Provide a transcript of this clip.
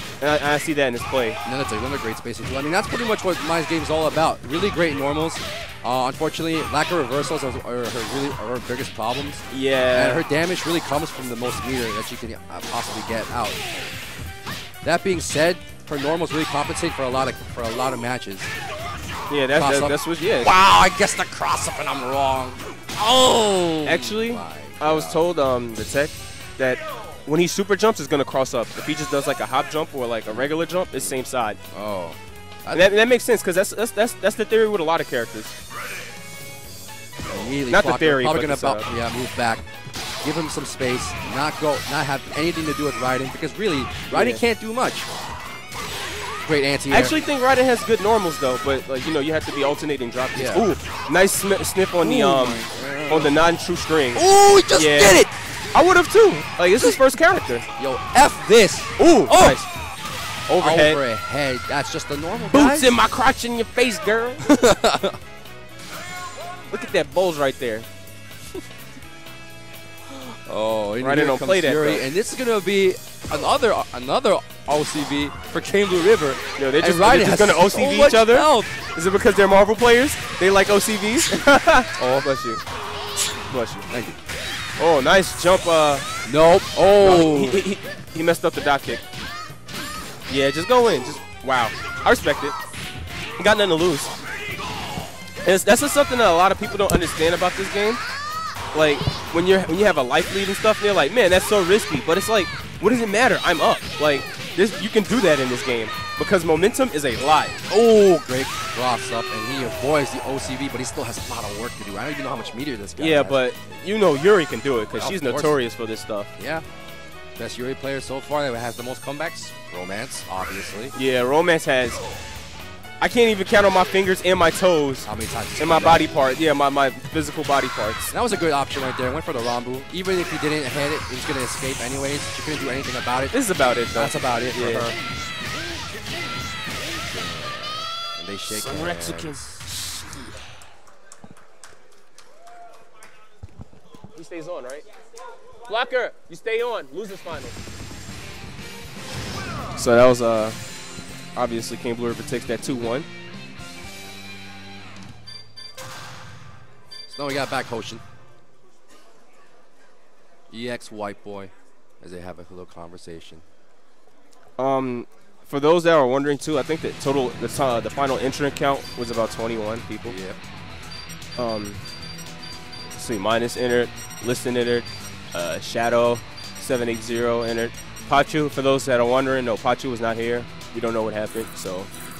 and I, I see that in his play. And then it's another great spacing too. I mean, that's pretty much what Mai is all about. Really great normals. Uh, unfortunately, lack of reversals are, are her really are her biggest problems. Yeah. And her damage really comes from the most meter that she can uh, possibly get out. That being said, her normals really compensate for a lot of for a lot of matches. yeah, that's that's, up. that's what. Yeah. Wow, I guess the cross up and I'm wrong. Oh. Actually, my I was told um the tech that when he super jumps, it's gonna cross up. If he just does like a hop jump or like a regular jump, it's same side. Oh. That, that makes sense because that's, that's that's that's the theory with a lot of characters. Immediately Not the theory, Probably but gonna the yeah move back, give him some space, not go, not have anything to do with Raiden because really Raiden Yeah. can't do much. Great anti. I actually think Raiden has good normals though, but like you know you have to be alternating drop kicks. Yeah. Ooh, nice sniff on the um on the non-true string. Ooh, he just Yeah. did it. I would have too. Like this is his first character. Yo, f this. Ooh, Oh. nice. Overhead. Overhead. That's just the normal. Boots guys. in my crotch in your face, girl. Look at that bulge right there. Oh, Right, don't comes play that, Fury, and this is gonna be another another OCV for Kane Blue River. Yo, they're just, they're just gonna so OCV much each other. health. Is it because they're Marvel players? They like OCVs? oh, bless you. Bless you. Thank you. Oh, nice jump. Uh, Nope. Oh. he, he, he, he messed up the dot kick. Yeah, just go in. Just wow. I respect it. Got nothing to lose. And that's just something that a lot of people don't understand about this game. Like when you're when you have a life lead and stuff, they're like, man, that's so risky. But it's like, what does it matter? I'm up. Like this, you can do that in this game because momentum is a lie. Oh, great cross up, and he avoids the OCV, but he still has a lot of work to do. I don't even know how much meter this guy Yeah, has. but you know Yuri can do it because Of she's notorious for this stuff. Yeah. Best Yuri player so far that has the most comebacks. Romance, obviously. Yeah, Romance has. I can't even count on my fingers and my toes How many times? and my come back. body part. Yeah, my, my physical body parts. That was a good option right there. Went for the Rambu. Even if he didn't hit it, he was going to escape anyways. She couldn't do anything about it. This is about it, though. That's about it for her. And they shake Some hands. Mexicans. He stays on, right? Flocker, you stay on. Losers final. So that was uh obviously King Blue River takes that 2-1. So now we got back Hoshin. EX White Boy as they have a little conversation. Um for those that are wondering too, I think the total the uh, the final entrant count was about 21 people. Yep. Um, see, minus entered, listen entered, uh, Shadow 780 entered. Pachu, for those that are wondering, no, Pachu was not here. We don't know what happened, so